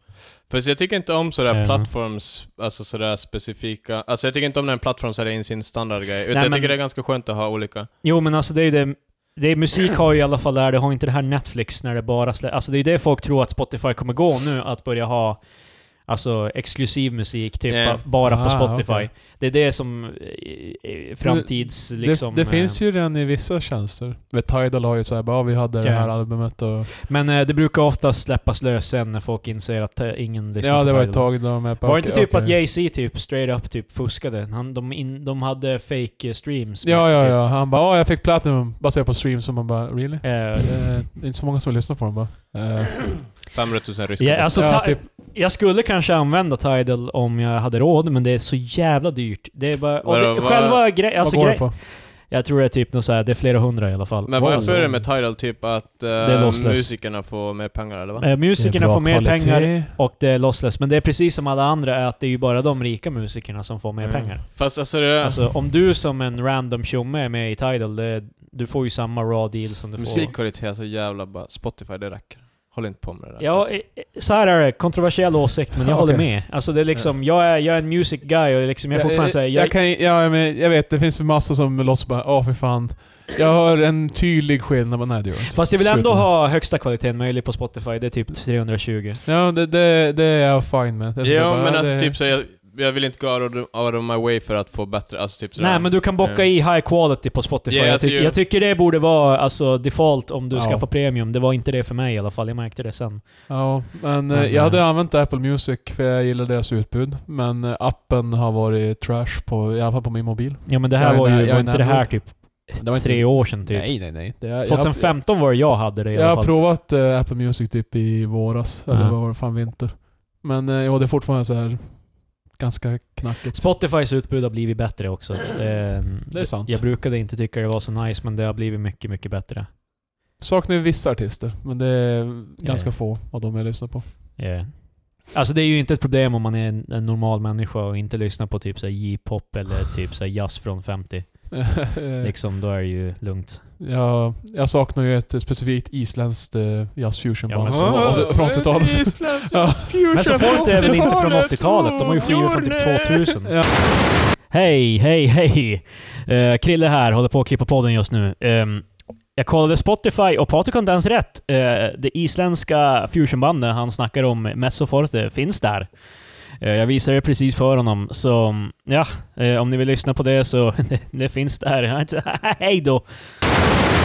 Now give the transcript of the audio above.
Fast jag tycker inte om sådär Ja. plattforms, alltså sådär specifika, alltså jag tycker inte om när en plattform säljer in sin standardgrej, utan Nej, jag men- tycker det är ganska skönt att ha olika. Jo men alltså det är ju det... Det är, musik har ju i alla fall där, det har inte det här Netflix när det bara slä, Alltså det är ju det folk tror att Spotify kommer gå nu, att börja ha... Alltså exklusiv musik, typ Ja. ba- bara på Ah, Spotify. okej. Det är det som eh, eh, framtids... liksom, det det eh, finns ju redan i vissa tjänster. Vet, Tidal har ju såhär bara, "Ja, vi hade det Ja. här albumet och... Men eh, det brukar oftast släppas lös sen när folk inser att eh, ingen lyssnar Ja, på det var ett Tidal. tag då med Var det inte typ att Jay-Z typ straight up typ fuskade? Han, de, in, de hade fake eh, streams. med, Ja, ja, typ. ja. Han bara, "Ja, jag fick platinum baserat på stream, så man bara, really? Eh, Det är inte så många som lyssnar på den bara. Eh, 500 000 ryska ja, alltså, ja, Ti- typ. Jag skulle kanske använda Tidal om jag hade råd, men det är så jävla dyrt. Det är bara... Och Vadå, det, vad- själva grejen... Alltså, vad går grej, det på? jag tror det är typ något så här, det är flera hundra i alla fall. Men vad jag Wow. såg det med Tidal, typ att eh, är lossless. musikerna får mer pengar eller vad? Eh, musikerna får mer pengar pengar. och det är lossless. Men det är precis som alla andra, är att det är ju bara de rika musikerna som får mer Mm. pengar. Fast alltså det... Alltså om du som en random tjomme är med i Tidal, det, du får ju samma raw deal som du får... Musikkvalitet är så jävla bara, Spotify det räcker. Håll inte på med det där. Typ. Ja, eh, eh, så här är det. Kontroversiell åsikt, men jag Ah, Okej. håller med. Alltså det är liksom, jag är, jag är en music guy och liksom jag är fortfarande säger eh, jag, kan, ja, men jag vet, det finns massor som låtsas bara åh för fan. Jag har en tydlig skillnad, men nej det gör jag inte. Fast jag vill ändå Sluta. ha högsta kvaliteten möjlig på Spotify, det är typ 320. Ja, det, det, det är jag fine med. Det är så Ja, bara, men ja, alltså det- typ så jag, jag vill inte gå out of, out of my way för att få bättre, alltså typ sådär. Nej, men du kan bocka Mm. i high quality på Spotify. Ja, jag, alltså tycker- ju- jag tycker det borde vara alltså, default om du Ja. skaffar premium. Det var inte det för mig i alla fall, jag märkte det sen. Ja, men eh, Men, jag hade eh, använt Apple Music för jag gillar deras utbud. Men eh, appen har varit trash på, i alla fall på min mobil. Ja men det här Jag är var nä- ju, jag var är inte det här Android. typ Det var inte- tre år sedan typ? nej, nej. Det, jag- 2015 var det jag hade det i Jag, jag alla har fall. provat eh, Apple Music typ i våras, eller Ja. vad var det, fan vinter. Men eh, ja, det är fortfarande så här ganska knackigt. Spotifys utbud har blivit bättre också. Eh, det är sant. Jag brukade inte tycka det var så nice, men det har blivit mycket, mycket bättre. Saknar ju vissa artister, men det är ganska få av dem jag lyssnar på. Yeah. Alltså det är ju inte ett problem om man är en, en normal människa och inte lyssnar på typ så här J-pop eller typ så här jazz från 50. Liksom, då är det ju lugnt. jag, jag saknar ju ett specifikt isländskt eh, jazzfusionband Ja, men så- från- från 80-talet. Ja. Men så folk är väl inte från 80-talet? De har ju skivor från typ 2000. Ja. Hej, hej, hej! Eh, Krille här, håller på att klippa podden just nu. Ehm, jag kollade Spotify och Patrik har inte ens rätt. Eh, det isländska fusionbandet han snackar om, Messoforte, finns där. Eh, jag visade det precis för honom, så ja, eh, om ni vill lyssna på det så det, finns där. Alltså, hej då!